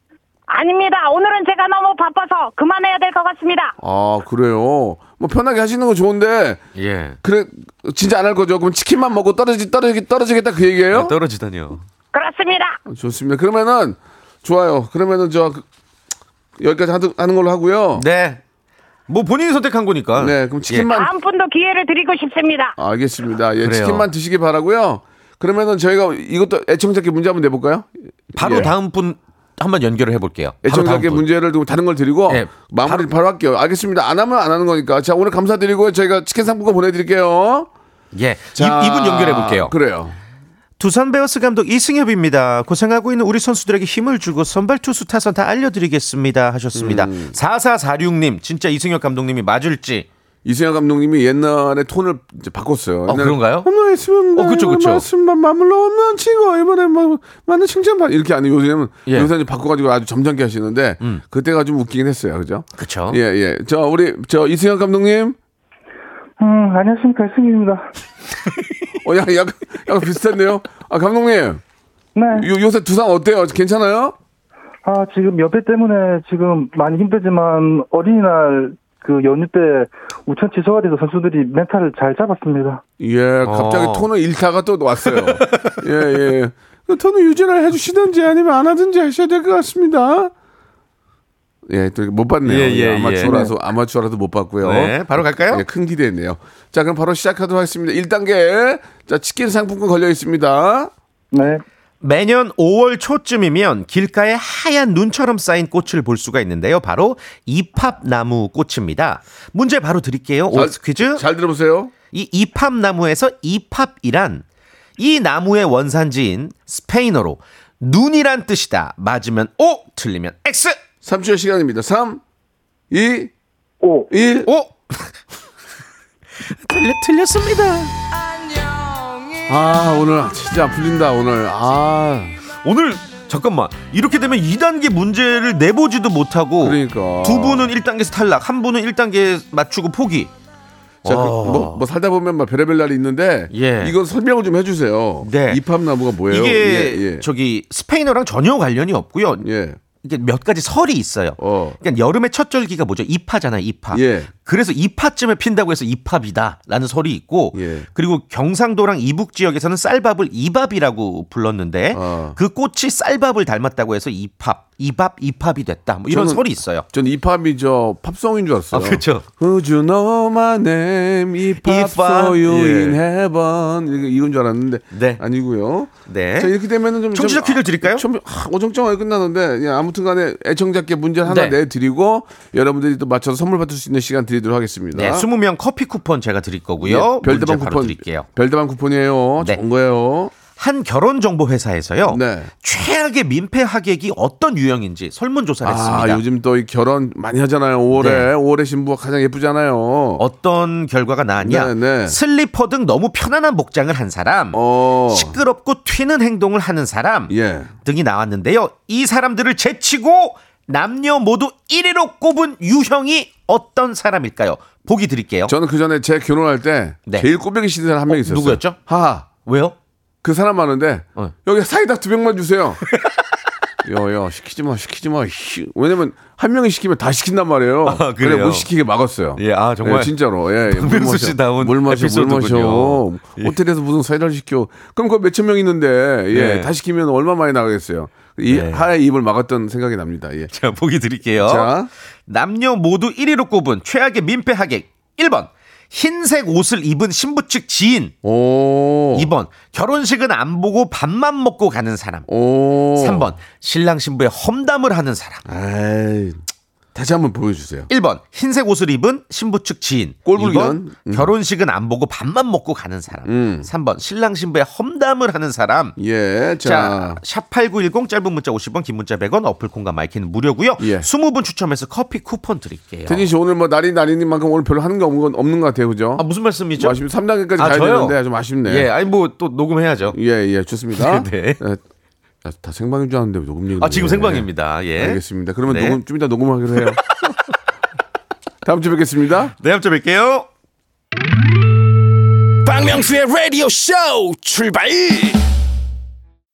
아닙니다. 오늘은 제가 너무 바빠서 그만해야 될 것 같습니다. 아, 그래요. 뭐 편하게 하시는 건 좋은데. 예. 그래, 진짜 안 할 거죠. 그럼 치킨만 먹고 떨어지, 떨어지, 떨어지겠다 그 얘기예요? 떨어지다니요. 그렇습니다. 좋습니다. 그러면은 좋아요. 그러면은 저 그- 여기까지 하드- 하는 걸로 하고요. 네. 뭐 본인이 선택한 거니까. 네, 그럼 치킨만 다음 분도 기회를 드리고 싶습니다. 알겠습니다. 예, 그래요. 치킨만 드시기 바라고요. 그러면은 저희가 이것도 애청자께 문제 한번 내볼까요? 바로 예. 다음 분 한번 연결을 해볼게요. 바로 다음 애청자께 분. 네. 문제를 두고 다른 걸 드리고 마무리 바로, 할게요. 알겠습니다. 안 하면 안 하는 거니까. 자, 오늘 감사드리고요. 저희가 치킨 상품권 보내드릴게요. 예. 자, 이, 이분 연결해볼게요. 그래요. 두산 베어스 감독 이승엽입니다. 고생하고 있는 우리 선수들에게 힘을 주고 선발 투수 타선 다 알려드리겠습니다 하셨습니다. 음. 4446님 진짜 이승엽 감독님이 맞을지 이승엽 감독님이 옛날에 톤을 이제 바꿨어요. 어, 그런가요? 오늘 있으면 어, 그쵸, 그쵸. 말씀만 마물러 오면 치고 이번에 뭐 많은 칭찬받 이렇게 아니 요새는 예. 음. 요새 는 바꿔가지고 아주 점잖게 하시는데 그때가 좀 웃기긴 했어요, 그죠? 그렇죠. 예, 예. 저 우리 저 이승엽 감독님, 음, 안녕하십니까. 승입니다. 어, 야, 약간, 약간 비슷한데요. 아 감독님, 네. 요, 요새 두산 어때요? 괜찮아요? 아, 지금 옆에 때문에 지금 많이 힘들지만 어린이날 그 연휴 때 우천 취소가 돼서 선수들이 멘탈을 잘 잡았습니다. 예, 갑자기 어. 톤을 잃다가 또 왔어요. 예, 예. 그 톤을 유지를 해주시든지 아니면 안 하든지 하셔야 될 것 같습니다. 예, 또 못 봤네요. 예, 예, 아마추어라서 예. 아마추어라도 못 봤고요. 네, 바로 갈까요? 예, 큰 기대했네요. 자, 그럼 바로 시작하도록 하겠습니다. 1단계. 자, 치킨 상품권 걸려 있습니다. 네. 매년 5월 초쯤이면 길가에 하얀 눈처럼 쌓인 꽃을 볼 수가 있는데요. 바로 이팝나무 꽃입니다. 문제 바로 드릴게요. 잘- 오스 퀴즈. 잘 들어보세요. 이 이팝나무에서 이팝이란 이 나무의 원산지인 스페인어로 눈이란 뜻이다. 맞으면 O, 틀리면 X. 3초의 시간입니다. 3, 2, 5, 1, 5. 틀려, 틀렸습니다. 아, 오늘 진짜 풀린다, 오늘. 아. 오늘 잠깐만. 이렇게 되면 2단계 문제를 내보지도 못하고 그러니까. 두 분은 1단계에서 탈락, 한 분은 1단계 맞추고 포기. 자, 그, 와. 뭐, 뭐 살다 보면 막 별의별 날이 있는데 예. 이건 설명을 좀 해주세요. 네. 이팝나무가 뭐예요? 이게 예, 예. 저기 스페인어랑 전혀 관련이 없고요. 이게 몇 가지 설이 있어요. 그러니까 여름의 첫 절기가 뭐죠? 이파잖아요, 이파. 예. 그래서 이파쯤에 핀다고 해서 이팝이다라는 설이 있고, 예. 그리고 경상도랑 이북 지역에서는 쌀밥을 이밥이라고 불렀는데 아. 그 꽃이 쌀밥을 닮았다고 해서 이팝, 이밥, 이팝이 됐다. 뭐 이런 저는- 설이 있어요. 전 이팝이 저 팝송인 줄 알았어요. 아, 그쵸. Would you know my name if I If I- saw you 예. in heaven 이거- 이건 줄 알았는데 아니고요. 네. 자 이렇게 되면은 좀 청취자 퀴즈 드릴까요? 좀 아, 오정쩡하게 끝나는데 예, 아무튼간에 애청자께 문제 하나 네. 내드리고 여러분들이 또 맞춰서 선물 받을 수 있는 시간 드리도록 하겠습니다. 네, 20명 커피 쿠폰 제가 드릴 거고요. 예, 별다방 문제 바로 쿠폰, 드릴게요. 네. 별다방 쿠폰이에요. 좋은 거예요. 한 결혼 정보 회사에서요. 네. 최악의 민폐 하객이 어떤 유형인지 설문조사를 아, 했습니다. 요즘 또 이 결혼 많이 하잖아요. 5월에 네. 5월에 신부가 가장 예쁘잖아요. 어떤 결과가 나왔냐? 네, 어, 네. 슬리퍼 등 너무 편안한 복장을 한 사람, 시끄럽고 튀는 행동을 하는 사람 예. 등이 나왔는데요. 이 사람들을 제치고 남녀 모두 1위로 꼽은 유형이 어떤 사람일까요? 보기 드릴게요. 저는 그 전에 제 결혼할 때 네. 제일 꼬맹이 시는 사람 한 명 있었어요. 누구였죠? 하하. 왜요? 그 사람 많은데 어. 여기 사이다 두 병만 주세요. 여여 시키지 마 시키지 마. 씨. 왜냐면 한 명이 시키면 다 시킨단 말이에요. 아, 그래요? 그래 못 시키게 막았어요. 예, 아, 정말. 예, 진짜로. 예, 예. 박명수 물 마셔. 씨다운 물 마셔 물 마셔. 에피소드군요. 예. 호텔에서 무슨 사이다를 시켜. 그럼 그 몇천 명 있는데 예, 네. 다 시키면 얼마 많이 나가겠어요. 이 네. 하의 입을 막았던 생각이 납니다. 예. 자, 보기 드릴게요. 자. 남녀 모두 1위로 꼽은 최악의 민폐 하객. 1번. 흰색 옷을 입은 신부 측 지인. 어. 2번. 결혼식은 안 보고 밥만 먹고 어. 가는 사람. 3번. 신랑 신부의 험담을 하는 사람. 다시 한번 보여주세요. 1번 흰색 옷을 입은 신부 측 지인 꼴불견. 음. 2번 결혼식은 안 보고 밥만 먹고 가는 사람 3번 신랑 신부의 험담을 하는 사람 예, 자. 샵8910 짧은 문자 50원 긴 문자 100원 어플 콩과 마이키는 무료고요 예. 20분 추첨해서 커피 쿠폰 드릴게요 태진 씨 오늘 뭐 날이 날이니만큼 오늘 별로 하는 게 없는, 건 없는 것 같아요, 그죠? 아 무슨 말씀이죠? 아쉽 3단계까지 아, 가야 저요? 되는데 좀 아쉽네. 예, 아니 뭐 또 녹음해야죠. 예, 예, 좋습니다. 네. 예, 아, 다 생방인 줄 아는데 왜 녹음 얘기. 아, 지금 생방입니다. 예. 알겠습니다. 그러면 네. 녹음 좀 이따 녹음하기로 해요. 다음 주에 뵙겠습니다. 네, 다음 주에 뵐게요. 박명수의 라디오 쇼 출발